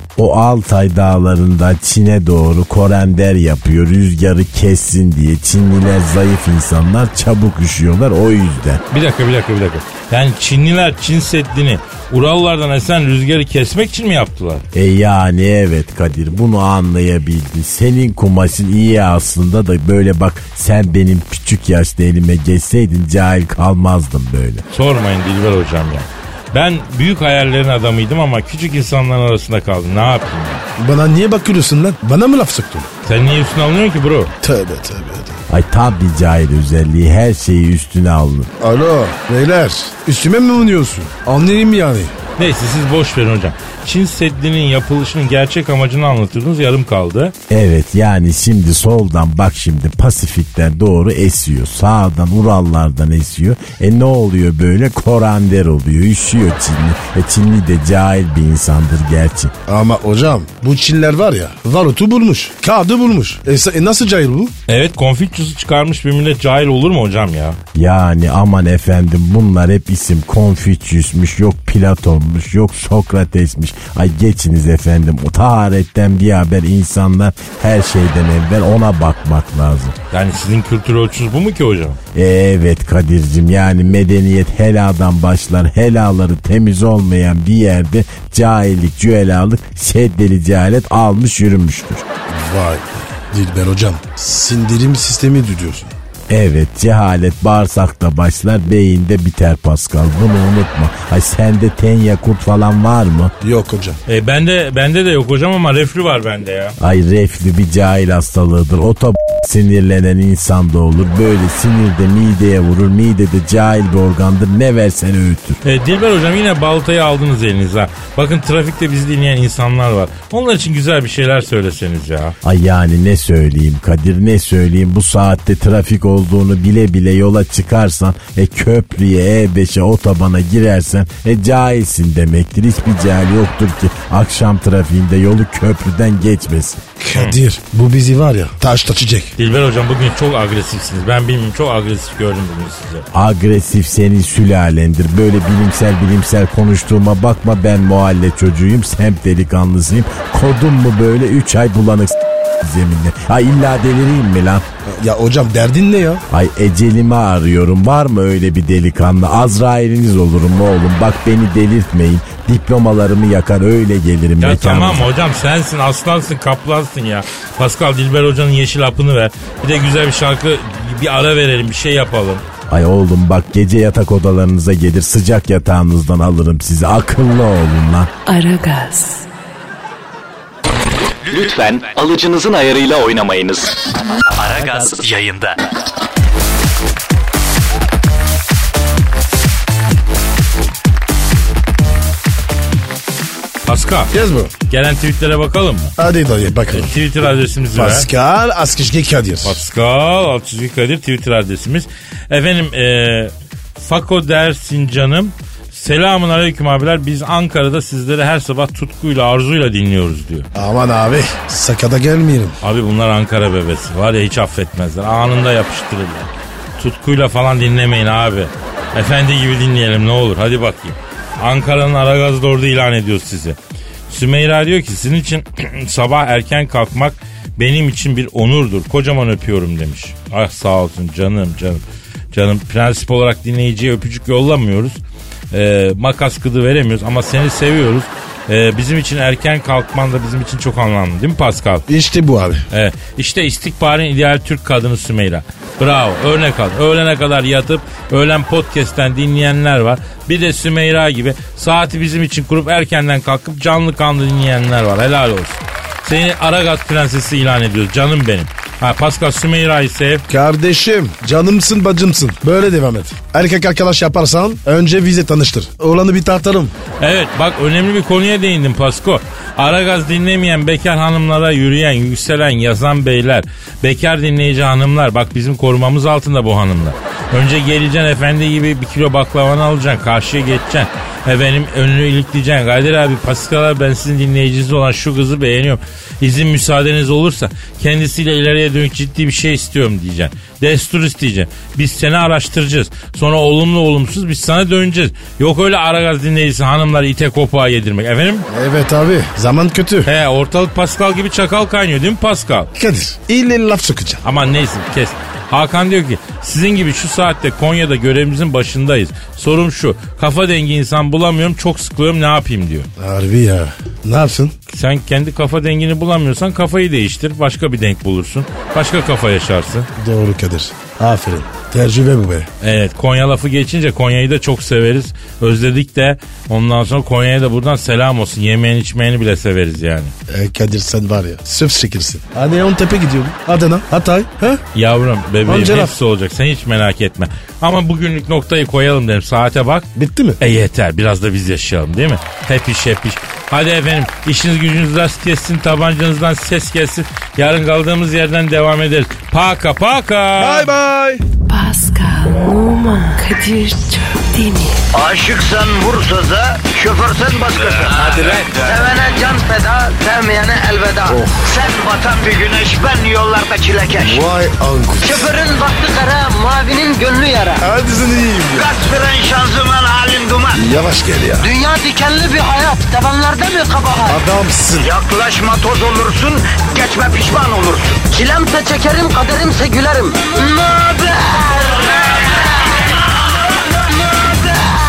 O Altay dağlarında Çin'e doğru korender yapıyor rüzgarı kessin diye. Çinliler zayıf insanlar çabuk üşüyorlar o yüzden. Bir dakika bir dakika bir dakika. Yani Çinliler Çin Seddi'ni Urallardan esen rüzgarı kesmek için mi yaptılar? E yani evet Kadir bunu anlayabildin. Senin kumaşın iyi aslında da böyle bak sen benim küçük yaşta elime geçseydin cahil kalmazdım böyle. Sormayın Dilber hocam ya. Ben büyük hayallerin adamıydım ama küçük insanların arasında kaldım. Ne yapayım ya? Bana niye bakıyorsun lan? Bana mı laf soktun? Sen niye üstüne alınıyorsun ki bro? Tövbe tövbe. Ay tabi cahil özelliği her şeyi üstüne alınır. Alo beyler üstüme mi oynuyorsun? Anlayayım yani. Neyse siz boş verin hocam. Çin Seddi'nin yapılışının gerçek amacını anlatıyordunuz yarım kaldı. Evet yani şimdi soldan bak şimdi Pasifik'ten doğru esiyor. Sağdan Urallardan esiyor. E ne oluyor böyle? Korander oluyor. Üşüyor Çinli. E Çinli de cahil bir insandır gerçi. Ama hocam bu Çinler var ya varutu bulmuş. Kağıdı bulmuş. E, sa- e, nasıl cahil bu? Evet Konfüçyüs'ü çıkarmış bir millet cahil olur mu hocam ya? Yani aman efendim bunlar hep isim Konfüçyüsmüş yok Platon'muş yok Sokrates'miş. Ay geçiniz efendim o taharetten bir haber insanlar her şeyden evvel ona bakmak lazım. Yani sizin kültür ölçünüz bu mu ki hocam? Evet Kadir'cim yani medeniyet heladan başlar. Helaları temiz olmayan bir yerde cahillik, cühelalık, şeddeli cehalet almış yürümüştür. Vay Dilber hocam sindirim sistemi diyorsun. Evet cehalet bağırsakta başlar beyinde biter Pascal bunu unutma. Ay sende ten yakut falan var mı? Yok hocam. E bende bende de yok hocam ama reflü var bende ya. Ay reflü bir cahil hastalığıdır. Otop sinirlenen insan da olur. Böyle sinirde mideye vurur. Midede cahil bir organdır. Ne versen öğütür. E, Dilber hocam yine baltayı aldınız elinize. ha. Bakın trafikte bizi dinleyen insanlar var. Onlar için güzel bir şeyler söyleseniz ya. Ay yani ne söyleyeyim Kadir ne söyleyeyim bu saatte trafik olduğunu bile bile yola çıkarsan e köprüye E5'e otobana girersen e cahilsin demektir. Hiçbir cahil yoktur ki akşam trafiğinde yolu köprüden geçmesin. Kadir bu bizi var ya taş taşıyacak. Dilber hocam bugün çok agresifsiniz. Ben bilmiyorum çok agresif gördüm bugün sizi. Agresif senin sülalendir. Böyle bilimsel bilimsel konuştuğuma bakma ben muhalle çocuğuyum semt delikanlısıyım. Kodum mu böyle 3 ay bulanık s- zeminle. Ha illa delireyim mi lan? E, Ya hocam derdin ne ya? Ay ecelimi arıyorum var mı öyle bir delikanlı Azrail'iniz olurum oğlum bak beni delirtmeyin diplomalarımı yakar öyle gelirim Ya mekanınıza. tamam hocam sensin aslansın kaplansın ya. Pascal Dilber hocanın yeşil hapını ver. Bir de güzel bir şarkı bir ara verelim bir şey yapalım. Ay oğlum bak gece yatak odalarınıza gelir sıcak yatağınızdan alırım sizi akıllı olun lan Aragaz, Lütfen alıcınızın ayarıyla oynamayınız. Aragaz yayında. Pascal Yaz bu. gelen tweetlere bakalım mı? Hadi dayı bakalım. Twitter adresimiz ver. Pascal Askışki Kadir. Pascal Altçizgi Kadir Twitter adresimiz. Efendim e, Fako dersin canım. Selamun aleyküm abiler. Biz Ankara'da sizleri her sabah tutkuyla arzuyla dinliyoruz diyor. Aman abi sakada gelmeyelim. Abi bunlar Ankara bebesi. Var ya hiç affetmezler. Anında yapıştırırlar. Tutkuyla falan dinlemeyin abi. Efendi gibi dinleyelim ne olur. Hadi bakayım. Ankara'nın Aragaz'da orada ilan ediyoruz sizi. Sümeyra diyor ki sizin için sabah erken kalkmak benim için bir onurdur. Kocaman öpüyorum demiş. Ah sağ olsun canım canım. Canım prensip olarak dinleyiciye öpücük yollamıyoruz. Ee, makas kıdı veremiyoruz ama seni seviyoruz. Ee, bizim için erken kalkman da bizim için çok anlamlı değil mi Pascal? İşte bu abi. Evet. İşte istikbarın ideal Türk kadını Sümeyra. Bravo. Örnek al. Öğlene kadar yatıp öğlen podcast'ten dinleyenler var. Bir de Sümeyra gibi saati bizim için kurup erkenden kalkıp canlı kanlı dinleyenler var. Helal olsun. Seni Aragaz prensesi ilan ediyoruz. Canım benim. Ha Pascal Sümeyra'yı sev. Kardeşim canımsın bacımsın. Böyle devam et. Erkek arkadaş yaparsan önce vize tanıştır. Oğlanı bir tartarım. Evet bak önemli bir konuya değindin Pasko. Aragaz dinlemeyen bekar hanımlara yürüyen, yükselen, yazan beyler, bekar dinleyici hanımlar bak bizim korumamız altında bu hanımlar. Önce geleceksin efendi gibi bir kilo baklavanı alacaksın, karşıya geçeceksin. Efendim önünü ilikleyeceksin. Kadir abi Pascal abi ben sizin dinleyiciniz olan şu kızı beğeniyorum. İzin müsaadeniz olursa kendisiyle ileriye dönük ciddi bir şey istiyorum diyeceksin. Destur isteyeceksin. Biz seni araştıracağız. Sonra olumlu olumsuz biz sana döneceğiz. Yok öyle Aragaz dinleyicisi hanımları ite kopuğa yedirmek. Efendim? Evet abi zaman kötü. He ortalık Pascal gibi çakal kaynıyor değil mi Pascal? Kadir ille laf sokacağım. Aman neyse kes. Hakan diyor ki sizin gibi şu saatte Konya'da görevimizin başındayız. Sorum şu kafa dengi insan bulamıyorum çok sıkılıyorum ne yapayım diyor. Harbi ya. Ne yapsın? Sen kendi kafa dengini bulamıyorsan kafayı değiştir. Başka bir denk bulursun. Başka kafa yaşarsın. Doğru Kadir. Aferin. Tecrübe bu be. Evet Konya lafı geçince Konya'yı da çok severiz. Özledik de ondan sonra Konya'ya da buradan selam olsun. Yemeğini içmeyeni bile severiz yani. E, Kadir sen var ya sırf çekirsin. Hani on tepe gidiyorum. Adana, Hatay. Ha? Yavrum bebeğim Amca laf. hepsi olacak sen hiç merak etme. Ama bugünlük noktayı koyalım derim saate bak. Bitti mi? E yeter biraz da biz yaşayalım değil mi? Hep iş hep iş. Hadi efendim işiniz gücünüz rast kessin tabancanızdan ses gelsin. Yarın kaldığımız yerden devam ederiz. Paka paka. bye. Pascal, Oman, Kadir çok değil mi? Aşıksan vursa da, şoförsen başkasın. Hadi Sevene can feda, sevmeyene elveda. Sen batan bir güneş, ben yollarda çilekeş. Vay anku. Şoförün baktı kara, mavinin gönlü yara. Hadi sen iyiyim ya. Kasperen şanzıman halin duman. Yavaş gel ya. Dünya dikenli bir hayat, sevenlerde mi kabahar? Adamsın. Yaklaşma toz olursun, geçme pişman olursun. Çilemse çekerim, kaderimse gülerim. Möber!